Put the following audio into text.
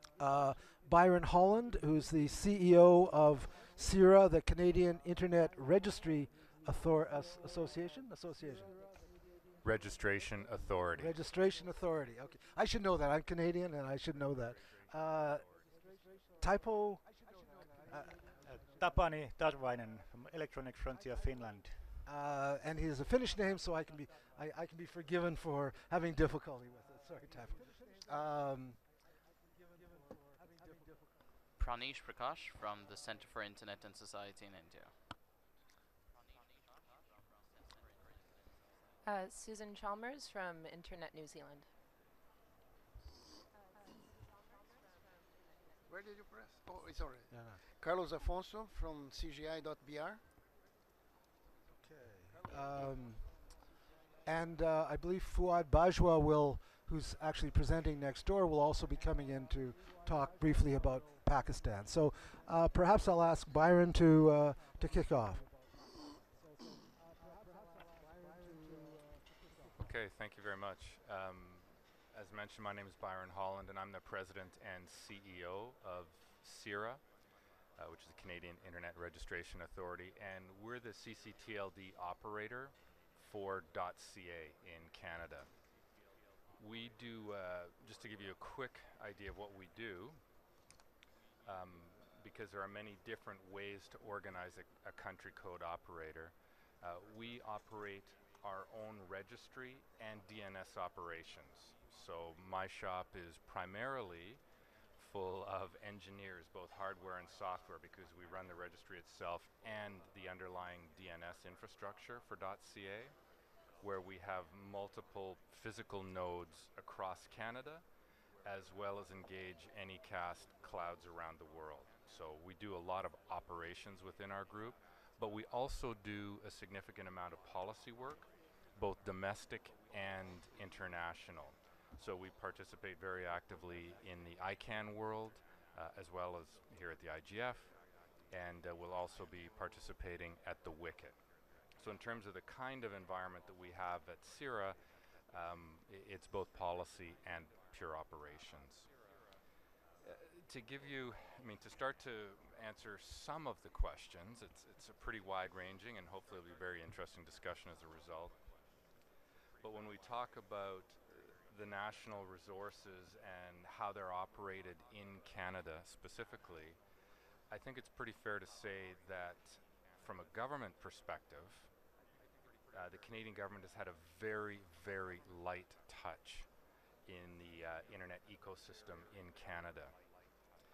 Uh, Byron Holland, who's the CEO of CIRA, the Canadian Internet Registry Author As Association. Association. Registration Authority. Registration Authority. Okay, I should know that. I'm Canadian, and I should know that. Uh. Uh, Tapani Tarvainen from Electronic Frontier Finland. Uh, and he has a Finnish name, so I can be I, I, can be forgiven for having difficulty with it. Sorry, Typo. Um, Pranesh Prakash from the Center for Internet and Society in India. Uh, Susan Chalmers from Internet New Zealand. Where did you press? Oh, it's already. Yeah, no. Carlos Afonso from CGI.br. Okay. Um, and uh, I believe Fuad Bajwa will, who's actually presenting next door, will also be coming in to talk briefly about Pakistan. So uh, perhaps I'll ask Byron to uh, to kick off. Okay, thank you very much. Um, as mentioned, my name is Byron Holland, and I'm the president and CEO of CIRA, uh, which is the Canadian Internet Registration Authority, and we're the CCTLD operator for .ca in Canada. We do, uh, just to give you a quick idea of what we do, um, because there are many different ways to organize a, a country code operator, uh, we operate our own registry and DNS operations. So my shop is primarily full of engineers, both hardware and software, because we run the registry itself and the underlying DNS infrastructure for .ca, where we have multiple physical nodes across Canada, as well as engage Anycast clouds around the world. So we do a lot of operations within our group, but we also do a significant amount of policy work, both domestic and international. So we participate very actively in the ICANN world, uh, as well as here at the IGF, and uh, we'll also be participating at the WCIT. So in terms of the kind of environment that we have at CIRA, um, it's both policy and pure operations. Uh, to give you, I mean, to start to answer some of the questions, it's, it's a pretty wide-ranging and hopefully it'll be a very interesting discussion as a result. But when we talk about the national resources and how they're operated in Canada specifically, I think it's pretty fair to say that from a government perspective, uh, the Canadian government has had a very, very light touch in the uh, internet ecosystem in Canada.